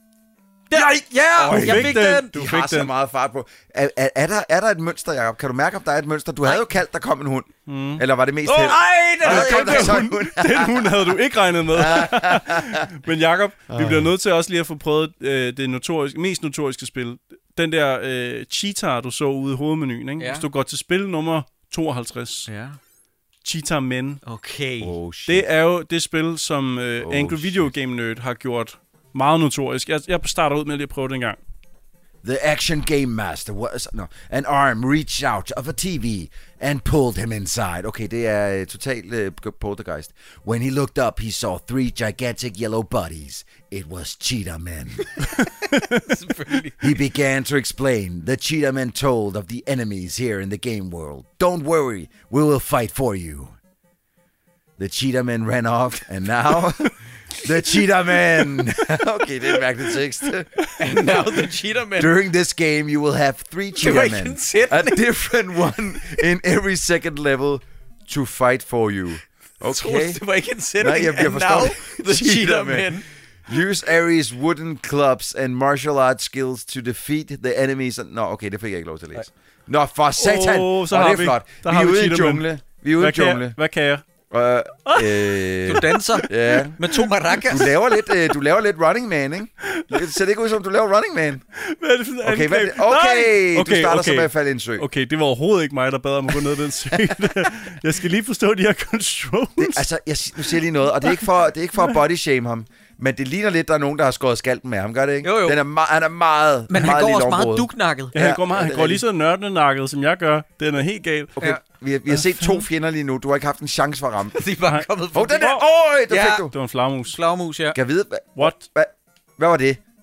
Nej! Ja! Øj, jeg fik den. Du Du de fik har så den. meget fart på. Er, er, er, der, er der et mønster, Jacob? Kan du mærke, om der er et mønster? Du havde jo kaldt, der kom en hund. Mm. Eller var det mest oh, held? Ej, den Jeg er ved ikke, om der så en hund. Den hund havde du ikke regnet med. Men Jakob, vi bliver nødt til også lige at få prøvet øh, det notoriske, mest notoriske spil. Den der øh, cheetah, du så ude i hovedmenuen. Ikke? Ja. Hvis du går til spil nummer 52, Ja. Cheetah Men. Okay. Oh, shit. Det er jo det spil, som øh, Oh, Angry shit. Video Game Nerd har gjort meget notorisk. Jeg, jeg starter ud med lige at prøve det en gang. The action game master was... No, an arm reached out of a TV and pulled him inside. Okay, det er uh, totalt uh, poltergeist. When he looked up, he saw three gigantic yellow bodies. It was Cheetah Men. Selvfølgelig. He began to explain. The Cheetah Men told of the enemies here in the game world. Don't worry, we will fight for you. The Cheetah Men ran off, and now... the Cheetah Men! okay, det er en mærkelig tekst. And now the cheater man. During this game, you will have three Det var ikke chairmen, en sætning. a different one in every second level to fight for you. Okay. Troels, det var ikke en sætning. Nej, jeg- jeg And forstår now det. the cheater Cheater man. man. Use Aries wooden clubs and martial arts skills to defeat the enemies. Nå, okay, det fik jeg ikke lov til at læse. Nå, for satan! Åh, så Nå, har det er vi- flot. der vi har er vi ude i Cheater Man. jungle. Vi er ude i Hvad kan, jeg, jungle. hvad kan jeg? Øh, øh, Du danser ja. med to maracas. Du laver, lidt, øh, du laver lidt Running Man, ikke? Det ser det ikke ud som, du laver Running Man. Hvad er det for en Okay, hvad, er det? angreb? okay, Nej! okay, du starter okay. så med at falde i en sø. Okay, det var overhovedet ikke mig, der bad om at gå ned ad den sø. jeg skal lige forstå de her controls. Det, altså, jeg, si- nu siger jeg lige noget, og det er ikke for, det er ikke for at body shame ham, men det ligner lidt, der er nogen, der har skåret skalpen med ham, gør det ikke? Jo, jo. Den er me- han er meget, Men han meget går lille også meget område. duknakket. Ja, han Ja, går, meget, ja, han det går er lige så nørdenakket, som jeg gør. Den er helt gal. Okay, Ja. vi, har- vi har set to fjender lige nu, du har ikke haft en chance for at ramme. De er bare Nej. kommet Åh, oh, den der! Hvor- Øj, der Ja. fik du! Det var en flagmus. Slagmus, ja. Kan jeg vide, hvad, What? hvad, hvad var det?